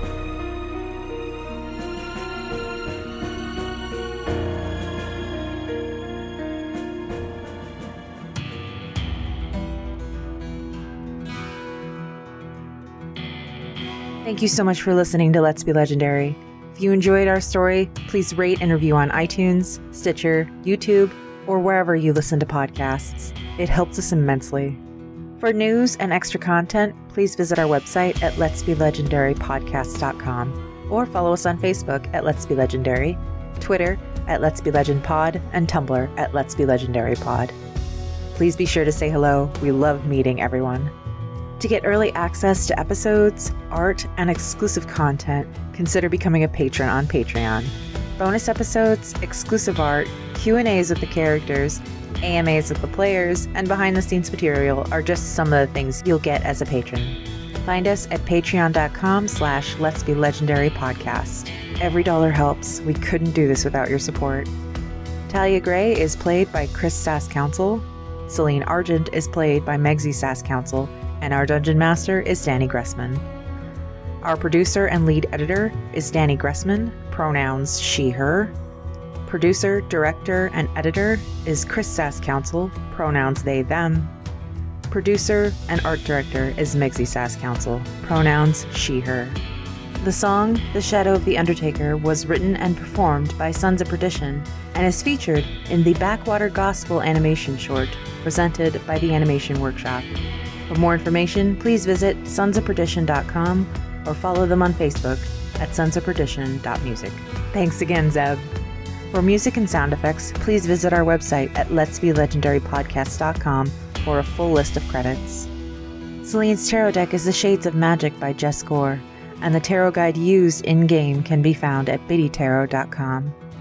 Thank you so much for listening to Let's Be Legendary. If you enjoyed our story, please rate and review on iTunes, Stitcher, YouTube, or wherever you listen to podcasts. It helps us immensely. For news and extra content, please visit our website at letsbelegendarypodcast.com or follow us on Facebook at Let's Be Legendary, Twitter at Let's Be Legend Pod, and Tumblr at Let's Be Legendary Pod. Please be sure to say hello. We love meeting everyone. To get early access to episodes, art, and exclusive content, consider becoming a patron on Patreon. Bonus episodes, exclusive art, Q&As with the characters, AMAs with the players, and behind-the-scenes material are just some of the things you'll get as a patron. Find us at patreon.com slash let's be legendary podcast. Every dollar helps. We couldn't do this without your support. Talia Gray is played by Chris Sass Council. Celine Argent is played by Megzi Sass Council, and our dungeon master is Danny Gressman. Our producer and lead editor is Danny Gressman, pronouns she, her. Producer, director, and editor is Chris Sass Council, pronouns they, them. Producer and art director is Megzi Sass Council, pronouns she, her. The song, The Shadow of the Undertaker, was written and performed by Sons of Perdition and is featured in the Backwater Gospel animation short presented by the Animation Workshop. For more information, please visit sonsofperdition.com or follow them on Facebook at sonsofperdition.music. Thanks again, Zeb. For music and sound effects, please visit our website at letsbelegendarypodcast.com for a full list of credits. Celine's tarot deck is The Shades of Magic by Jess Gore, and the tarot guide used in game can be found at biddytarot.com.